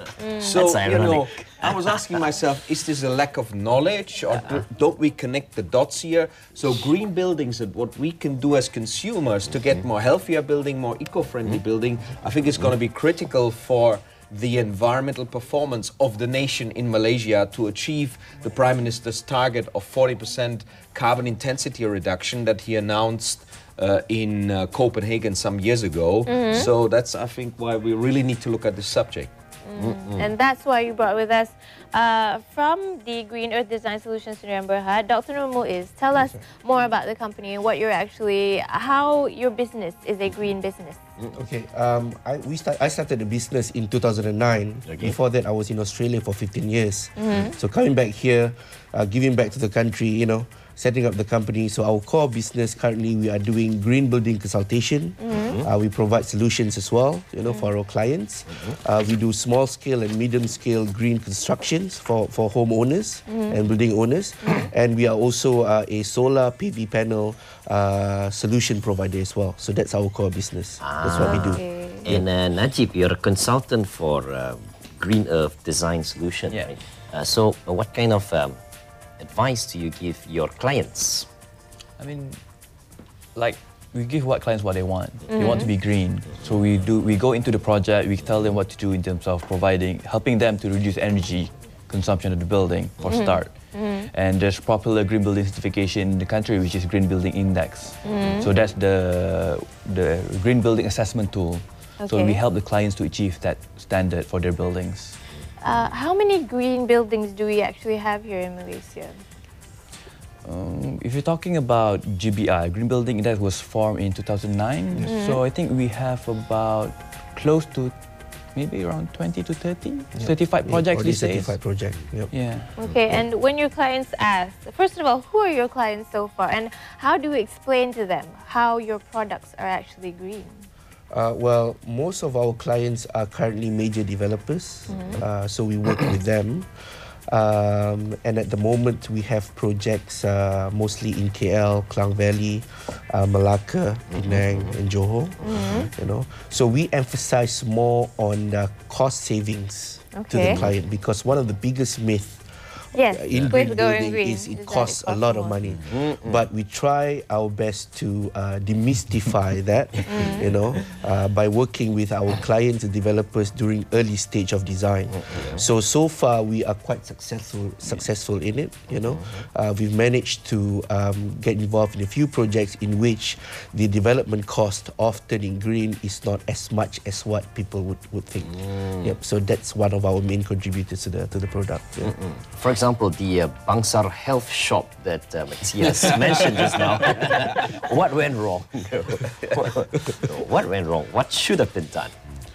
Mm. So, That's you know. I was asking myself, is this a lack of knowledge or do, don't we connect the dots here? So green buildings and what we can do as consumers to get mm-hmm. more healthier building, more eco-friendly mm-hmm. building, I think is going to be critical for the environmental performance of the nation in Malaysia to achieve the Prime Minister's target of 40% carbon intensity reduction that he announced uh, in uh, Copenhagen some years ago. So that's, I think, why we really need to look at this subject. And that's why you brought with us uh, from the Green Earth Design Solutions in Berhad, Dr. Nur is Tell us more about the company and what you're actually, how your business is a green business. Okay, um, I, we start, I started the business in 2009. Okay. Before that, I was in Australia for 15 years. So coming back here, uh, giving back to the country, you know, setting up the company. So our core business currently, we are doing green building consultation. Uh, we provide solutions as well, you know, for our clients. Uh, we do small scale and medium scale green constructions for, for homeowners and building owners. And we are also uh, a solar PV panel uh, solution provider as well. So that's our core business. That's what we do. Okay. And uh, Najib, you're a consultant for uh, Green Earth Design Solution, Yeah. right? Uh, so, uh, what kind of um, advice do you give your clients? I mean, like we give what clients what they want. They want to mm-hmm. be green, so we do. We go into the project. We tell them what to do in terms of providing, helping them to reduce energy consumption of the building for mm-hmm. start. Mm-hmm. And there's popular green building certification in the country, which is Green Building Index. So that's the the green building assessment tool. So we help the clients to achieve that standard for their buildings. Uh, how many green buildings do we actually have here in Malaysia? Um, if you're talking about GBI, Green Building Index was formed in 2009. So I think we have about close to maybe around 20 to 30 certified Yeah, projects already these days. certified project. Yep. Yeah. Okay, and when your clients ask, first of all, who are your clients so far, and how do you explain to them how your products are actually green? Uh, well, most of our clients are currently major developers, uh, so we work with them. Um, and at the moment, we have projects uh, mostly in KL, Klang Valley, uh, Malacca, Penang, and Johor. You know, so we emphasize more on cost savings to the client because one of the biggest myths Yes, in with green going building green is it that costs a lot of more. money. But we try our best to uh, demystify that, you know, uh, by working with our clients and developers during early stage of design. So so far we are quite successful successful in it. You know, uh, we've managed to um, get involved in a few projects in which the development cost often in green is not as much as what people would, would think. Yep. So that's one of our main contributors to the to the product. yeah. For example, the uh, Bangsar Health Shop that uh, Matthias mentioned just now. what went wrong? what went wrong? What should have been done?